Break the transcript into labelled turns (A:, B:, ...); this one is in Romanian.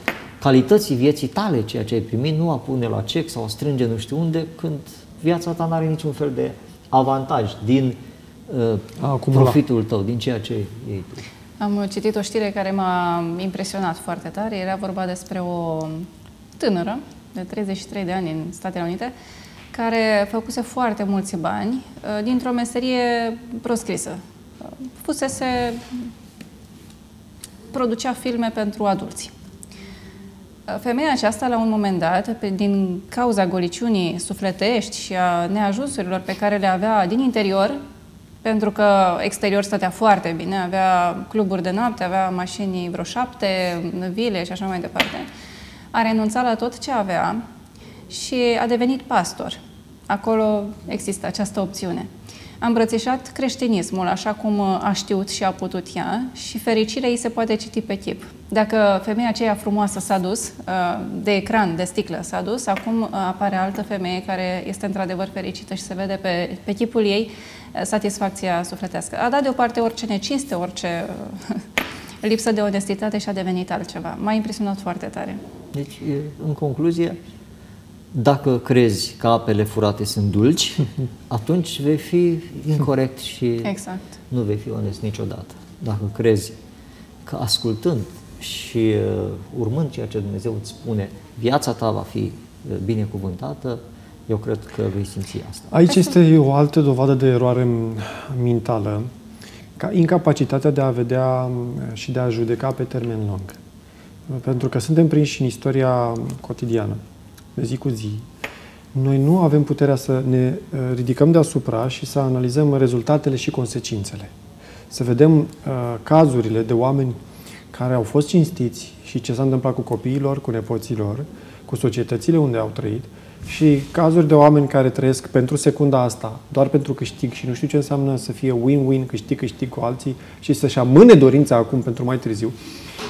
A: calității vieții tale ceea ce ai primit, nu a pune la cec sau a strânge nu știu unde, când viața ta nu are niciun fel de avantaj din uh, profitul tău, din ceea ce iei tu.
B: Am citit o știre care m-a impresionat foarte tare. Era vorba despre o tânără de 33 de ani în Statele Unite care făcuse foarte mulți bani uh, dintr-o meserie proscrisă. Uh, fusese producea filme pentru adulți. Uh, femeia aceasta, la un moment dat, din cauza goliciunii sufletești și a neajunsurilor pe care le avea din interior, pentru că exterior stătea foarte bine, avea cluburi de noapte, avea mașini vreo șapte, vile și așa mai departe. A renunțat la tot ce avea și a devenit pastor. Acolo există această opțiune. A îmbrățișat creștinismul așa cum a știut și a putut ea și fericirea ei se poate citi pe chip. Dacă femeia aceea frumoasă s-a dus, uh, de ecran, de sticlă s-a dus, acum uh, apare altă femeie care este într-adevăr fericită și se vede pe, pe chipul ei uh, satisfacția sufletească. A dat deoparte orice necinste, orice lipsă de onestitate și a devenit altceva. M-a impresionat foarte tare.
A: Deci, în concluzie, dacă crezi că apele furate sunt dulci, atunci vei fi incorrect și
B: exact.
A: nu vei fi onest niciodată. Dacă crezi că ascultând și uh, urmând ceea ce Dumnezeu îți spune, viața ta va fi uh, binecuvântată, eu cred că vei simți asta.
C: Aici este o altă dovadă de eroare mentală, ca incapacitatea de a vedea uh, și de a judeca pe termen lung. Pentru că suntem prinși în istoria cotidiană de zi cu zi, noi nu avem puterea să ne uh, ridicăm deasupra și să analizăm rezultatele și consecințele. Să vedem uh, cazurile de oameni care au fost cinstiți și ce s-a întâmplat cu copiilor, cu nepoților, cu societățile unde au trăit și cazuri de oameni care trăiesc pentru secunda asta, doar pentru câștig și nu știu ce înseamnă să fie win-win, câștig-câștig cu alții și să-și amâne dorința acum pentru mai târziu.